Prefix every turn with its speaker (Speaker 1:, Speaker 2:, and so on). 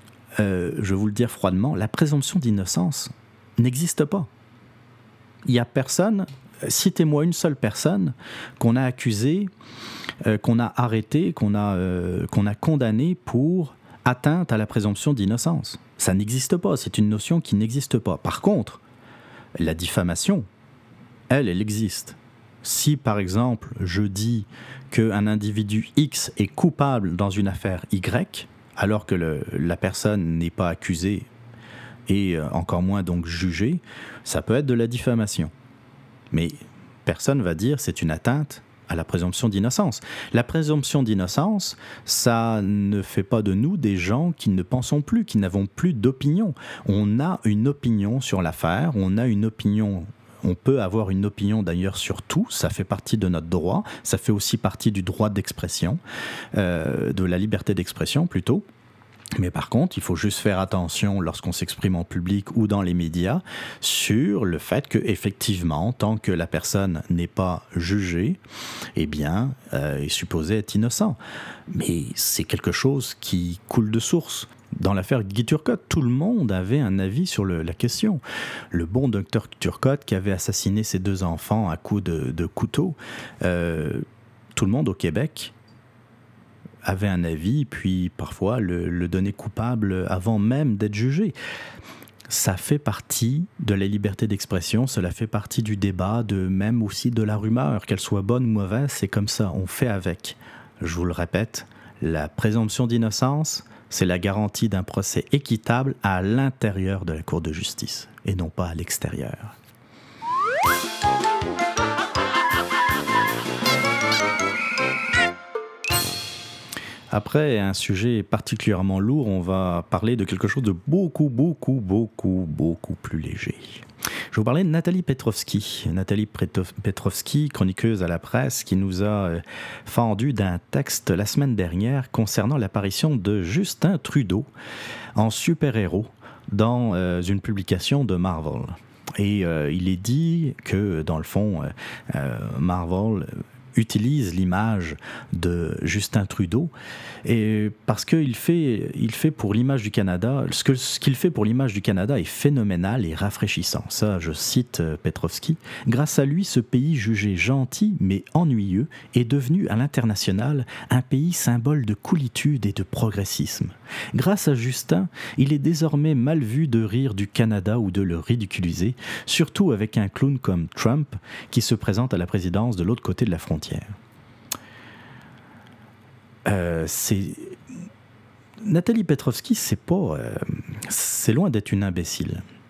Speaker 1: euh, je vous le dire froidement, la présomption d'innocence n'existe pas. Il n'y a personne citez-moi une seule personne qu'on a accusée, euh, qu'on a arrêtée, qu'on a, euh, qu'on a condamnée pour atteinte à la présomption d'innocence. Ça n'existe pas, c'est une notion qui n'existe pas. Par contre, la diffamation, elle, elle existe. Si par exemple je dis qu'un individu X est coupable dans une affaire Y, alors que la personne n'est pas accusée et euh, encore moins donc jugée, ça peut être de la diffamation. Mais personne va dire c'est une atteinte à la présomption d'innocence. La présomption d'innocence, ça ne fait pas de nous des gens qui ne pensons plus, qui n'avons plus d'opinion. On a une opinion sur l'affaire, on a une opinion on peut avoir une opinion d'ailleurs sur tout, ça fait partie de notre droit, ça fait aussi partie du droit d'expression, euh, de la liberté d'expression plutôt. Mais par contre, il faut juste faire attention lorsqu'on s'exprime en public ou dans les médias sur le fait que effectivement, tant que la personne n'est pas jugée, eh bien, euh, est supposé être innocent. Mais c'est quelque chose qui coule de source. Dans l'affaire Guy Turcotte, tout le monde avait un avis sur la question. Le bon docteur Turcotte qui avait assassiné ses deux enfants à coups de, couteau, euh, tout le monde au Québec avait un avis, puis parfois le, le donner coupable avant même d'être jugé. Ça fait partie de la liberté d'expression, cela fait partie du débat, de même aussi de la rumeur, qu'elle soit bonne ou mauvaise, c'est comme ça, on fait avec. Je vous le répète, la présomption d'innocence, c'est la garantie d'un procès équitable à l'intérieur de la Cour de justice et non pas à l'extérieur. Après un sujet particulièrement lourd, on va parler de quelque chose de beaucoup, beaucoup, beaucoup, beaucoup plus léger. Je vais vous parler de Nathalie Petrovski. Nathalie Petrovski, chroniqueuse à la presse, qui nous a euh, fendu d'un texte la semaine dernière concernant l'apparition de Justin Trudeau en super-héros dans euh, une publication de Marvel. Et euh, il est dit que, dans le fond, Marvel utilise l'image de Justin Trudeau et parce qu'il fait, il fait pour l'image du Canada, ce qu'il ce fait pour l'image du Canada est phénoménal et rafraîchissant. Ça, je cite euh, Petrovski. Grâce à lui, ce pays jugé gentil mais ennuyeux est devenu à l'international un pays symbole de coolitude et de progressisme. Grâce à Justin, il est désormais mal vu de rire du Canada ou de le ridiculiser, surtout avec un clown comme Trump qui se présente à la présidence de l'autre côté de la frontière. Euh, c'est Nathalie Petrovski, c'est pas, euh, c'est loin d'être une imbécile.